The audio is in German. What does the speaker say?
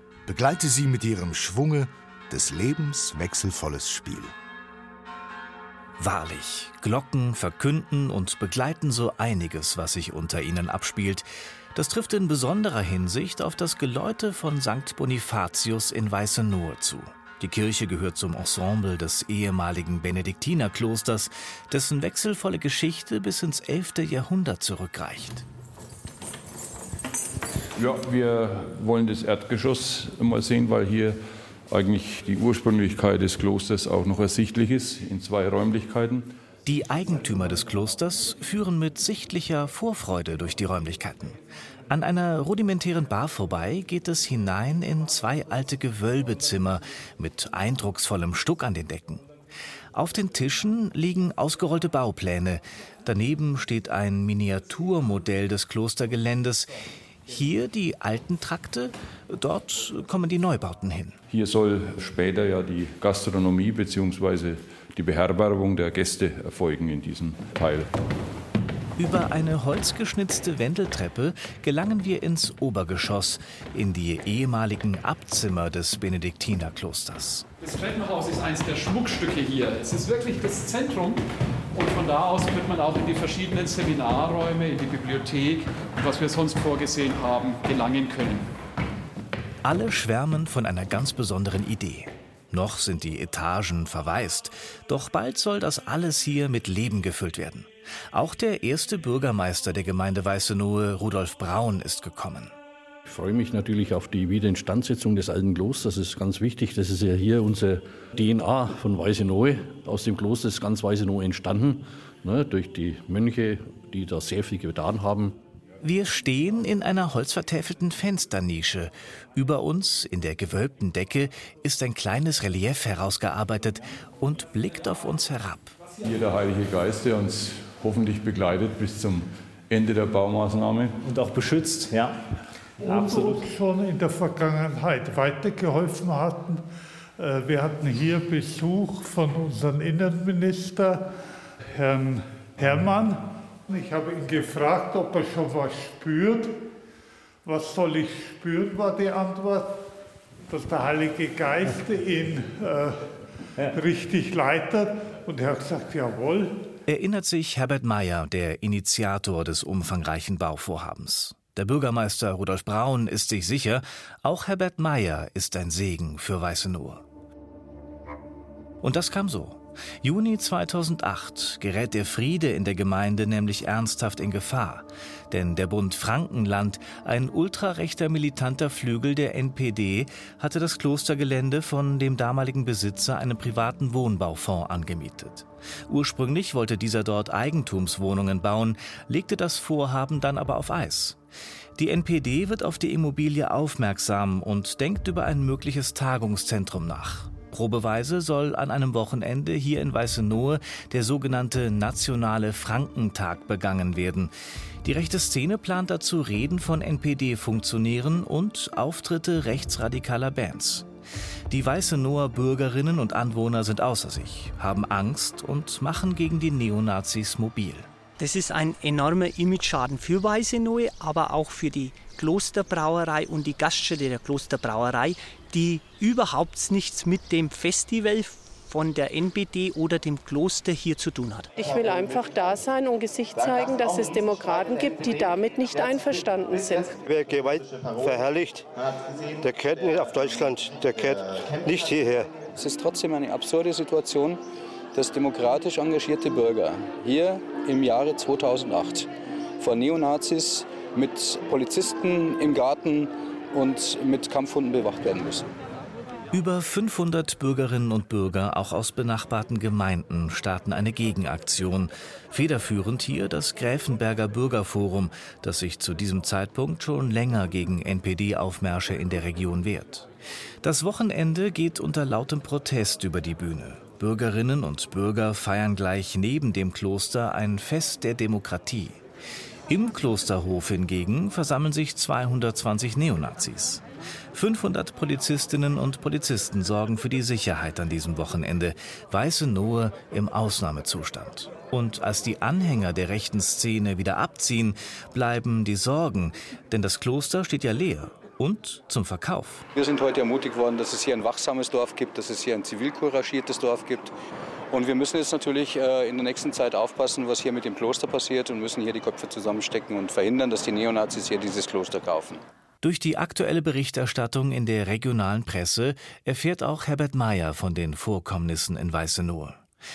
begleite sie mit ihrem Schwunge des Lebens wechselvolles Spiel. Wahrlich, Glocken verkünden und begleiten so einiges, was sich unter ihnen abspielt. Das trifft in besonderer Hinsicht auf das Geläute von St. Bonifatius in Weißenohe zu. Die Kirche gehört zum Ensemble des ehemaligen Benediktinerklosters, dessen wechselvolle Geschichte bis ins 11. Jahrhundert zurückreicht. Ja, wir wollen das Erdgeschoss mal sehen, weil hier eigentlich die Ursprünglichkeit des Klosters auch noch ersichtlich ist in zwei Räumlichkeiten. Die Eigentümer des Klosters führen mit sichtlicher Vorfreude durch die Räumlichkeiten. An einer rudimentären Bar vorbei geht es hinein in zwei alte Gewölbezimmer mit eindrucksvollem Stuck an den Decken. Auf den Tischen liegen ausgerollte Baupläne. Daneben steht ein Miniaturmodell des Klostergeländes. Hier die alten Trakte, dort kommen die Neubauten hin. Hier soll später ja die Gastronomie bzw die Beherbergung der Gäste erfolgen in diesem Teil. Über eine holzgeschnitzte Wendeltreppe gelangen wir ins Obergeschoss, in die ehemaligen Abzimmer des Benediktinerklosters. Das Treppenhaus ist eines der Schmuckstücke hier. Es ist wirklich das Zentrum und von da aus wird man auch in die verschiedenen Seminarräume, in die Bibliothek und was wir sonst vorgesehen haben, gelangen können. Alle schwärmen von einer ganz besonderen Idee. Noch sind die Etagen verwaist, doch bald soll das alles hier mit Leben gefüllt werden. Auch der erste Bürgermeister der Gemeinde Weißenohe, Rudolf Braun, ist gekommen. Ich freue mich natürlich auf die Wiederinstandsetzung des alten Klosters. Das ist ganz wichtig. Das ist ja hier unsere DNA von Weißenohe. Aus dem Kloster ist ganz Weißenohe entstanden, ne, durch die Mönche, die da sehr viel getan haben. Wir stehen in einer holzvertäfelten Fensternische. Über uns, in der gewölbten Decke, ist ein kleines Relief herausgearbeitet und blickt auf uns herab. Hier der Heilige Geist, der uns hoffentlich begleitet bis zum Ende der Baumaßnahme. Und auch beschützt, ja. Und Absolut. uns schon in der Vergangenheit weitergeholfen hatten. Äh, wir hatten hier Besuch von unserem Innenminister, Herrn Herrmann ich habe ihn gefragt, ob er schon was spürt. Was soll ich spüren, war die Antwort, dass der Heilige Geist ihn äh, richtig leitet. Und er hat gesagt, jawohl. Erinnert sich Herbert Meyer, der Initiator des umfangreichen Bauvorhabens. Der Bürgermeister Rudolf Braun ist sich sicher, auch Herbert Meyer ist ein Segen für Weißenohe. Und das kam so. Juni 2008 gerät der Friede in der Gemeinde nämlich ernsthaft in Gefahr. Denn der Bund Frankenland, ein ultrarechter militanter Flügel der NPD, hatte das Klostergelände von dem damaligen Besitzer einem privaten Wohnbaufonds angemietet. Ursprünglich wollte dieser dort Eigentumswohnungen bauen, legte das Vorhaben dann aber auf Eis. Die NPD wird auf die Immobilie aufmerksam und denkt über ein mögliches Tagungszentrum nach. Probeweise soll an einem Wochenende hier in Weißenohe der sogenannte Nationale Frankentag begangen werden. Die rechte Szene plant dazu Reden von NPD-Funktionären und Auftritte rechtsradikaler Bands. Die Weißenoher Bürgerinnen und Anwohner sind außer sich, haben Angst und machen gegen die Neonazis mobil. Das ist ein enormer Imageschaden für Weißenohe, aber auch für die Klosterbrauerei und die Gaststätte der Klosterbrauerei, die überhaupt nichts mit dem Festival von der NPD oder dem Kloster hier zu tun hat. Ich will einfach da sein und Gesicht zeigen, dass es Demokraten gibt, die damit nicht einverstanden sind. Wer Gewalt verherrlicht, der kehrt nicht auf Deutschland, der kehrt nicht hierher. Es ist trotzdem eine absurde Situation, dass demokratisch engagierte Bürger hier im Jahre 2008 von Neonazis mit Polizisten im Garten und mit Kampfhunden bewacht werden müssen. Über 500 Bürgerinnen und Bürger, auch aus benachbarten Gemeinden, starten eine Gegenaktion. Federführend hier das Gräfenberger Bürgerforum, das sich zu diesem Zeitpunkt schon länger gegen NPD-Aufmärsche in der Region wehrt. Das Wochenende geht unter lautem Protest über die Bühne. Bürgerinnen und Bürger feiern gleich neben dem Kloster ein Fest der Demokratie. Im Klosterhof hingegen versammeln sich 220 Neonazis. 500 Polizistinnen und Polizisten sorgen für die Sicherheit an diesem Wochenende. Weiße Nohe im Ausnahmezustand. Und als die Anhänger der rechten Szene wieder abziehen, bleiben die Sorgen, denn das Kloster steht ja leer und zum Verkauf. Wir sind heute ermutigt worden, dass es hier ein wachsames Dorf gibt, dass es hier ein zivilcouragiertes Dorf gibt. Und wir müssen jetzt natürlich äh, in der nächsten Zeit aufpassen, was hier mit dem Kloster passiert und müssen hier die Köpfe zusammenstecken und verhindern, dass die Neonazis hier dieses Kloster kaufen. Durch die aktuelle Berichterstattung in der regionalen Presse erfährt auch Herbert Meyer von den Vorkommnissen in Weißenur.